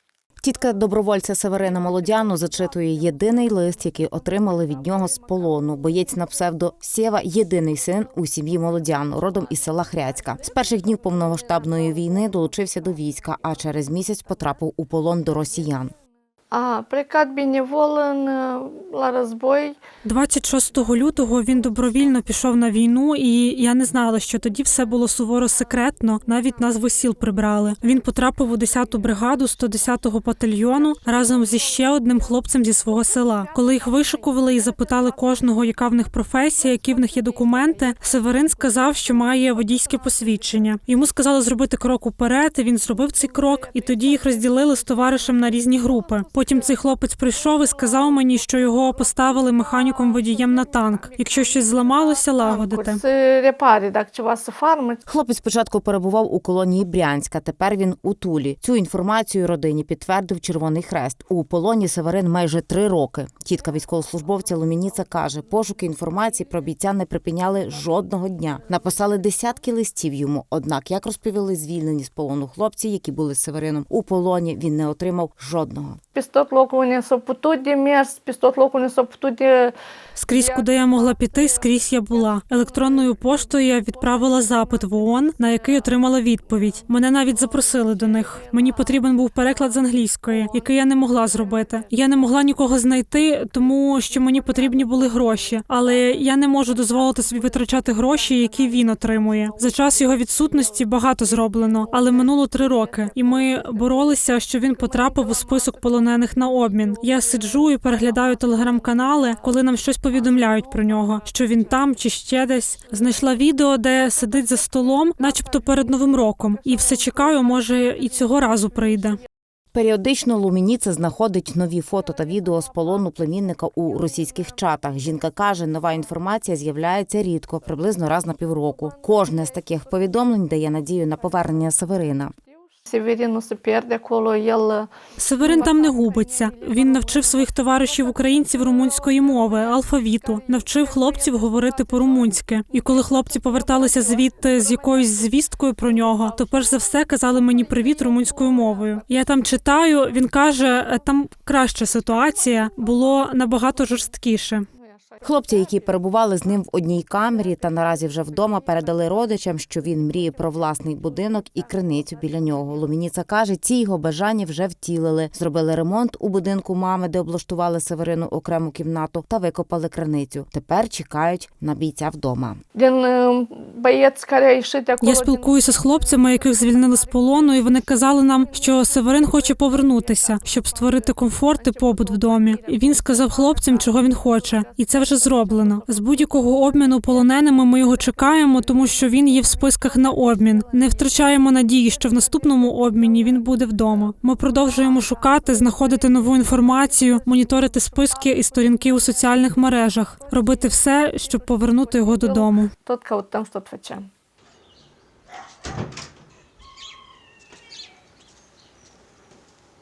Тітка добровольця Северина Молодяну зачитує єдиний лист, який отримали від нього з полону. Боєць на псевдо Сєва єдиний син у сім'ї Молодян, родом із села Хряцька. З перших днів повномасштабної війни долучився до війська, а через місяць потрапив у полон до росіян. А, прикат бінєволен, ла розбой. 26 лютого він добровільно пішов на війну, і я не знала, що тоді все було суворо секретно. Навіть назву сіл прибрали. Він потрапив у 10-ту бригаду 110-го батальйону разом зі ще одним хлопцем зі свого села. Коли їх вишикували і запитали кожного, яка в них професія, які в них є документи. Северин сказав, що має водійське посвідчення. Йому сказали зробити крок уперед. і Він зробив цей крок, і тоді їх розділили з товаришем на різні групи. Потім цей хлопець прийшов і сказав мені, що його поставили механіком водієм на танк. Якщо щось зламалося, так чи. Хлопець спочатку перебував у колонії Брянська, тепер він у Тулі. Цю інформацію родині підтвердив Червоний Хрест. У полоні Северин майже три роки. Тітка військовослужбовця Лумініца каже, пошуки інформації про бійця не припиняли жодного дня. Написали десятки листів йому. Однак, як розповіли звільнені з полону хлопці, які були з Северином у полоні, він не отримав жодного. Пістот локу не сопутуді мєс, пістот локу не сопутуді. Скрізь, куди я могла піти, скрізь я була. Електронною поштою я відправила запит в ООН, на який отримала відповідь. Мене навіть запросили до них. Мені потрібен був переклад з англійської, який я не могла зробити. Я не могла нікого знайти, тому що мені потрібні були гроші. Але я не можу дозволити собі витрачати гроші, які він отримує. За час його відсутності багато зроблено, але минуло три роки, і ми боролися, що він потрапив у список полонених на обмін. Я сиджу і переглядаю телеграм-канали, коли нам щось повідомляють про нього, що він там чи ще десь. Знайшла відео, де сидить за столом, начебто перед новим роком, і все чекаю, може і цього разу прийде. Періодично Лумініца знаходить нові фото та відео з полону племінника у російських чатах. Жінка каже, нова інформація з'являється рідко, приблизно раз на півроку. Кожне з таких повідомлень дає надію на повернення Северина. Єл. Северин там не губиться. Він навчив своїх товаришів українців румунської мови, алфавіту, навчив хлопців говорити по-румунськи. І коли хлопці поверталися звідти з якоюсь звісткою про нього, то перш за все казали мені привіт румунською мовою. Я там читаю. Він каже, «Е, там краща ситуація було набагато жорсткіше. Хлопці, які перебували з ним в одній камері та наразі вже вдома, передали родичам, що він мріє про власний будинок і криницю біля нього. Лумініца каже, ці його бажання вже втілили. Зробили ремонт у будинку мами, де облаштували Северину окрему кімнату та викопали криницю. Тепер чекають на бійця вдома. Він е, боєць Я спілкуюся з хлопцями, яких звільнили з полону, і вони казали нам, що Северин хоче повернутися, щоб створити комфорт і побут в домі. І він сказав хлопцям, чого він хоче, і це вже зроблено. З будь-якого обміну полоненими ми його чекаємо, тому що він є в списках на обмін. Не втрачаємо надії, що в наступному обміні він буде вдома. Ми продовжуємо шукати, знаходити нову інформацію, моніторити списки і сторінки у соціальних мережах, робити все, щоб повернути його додому. Tot căutăm și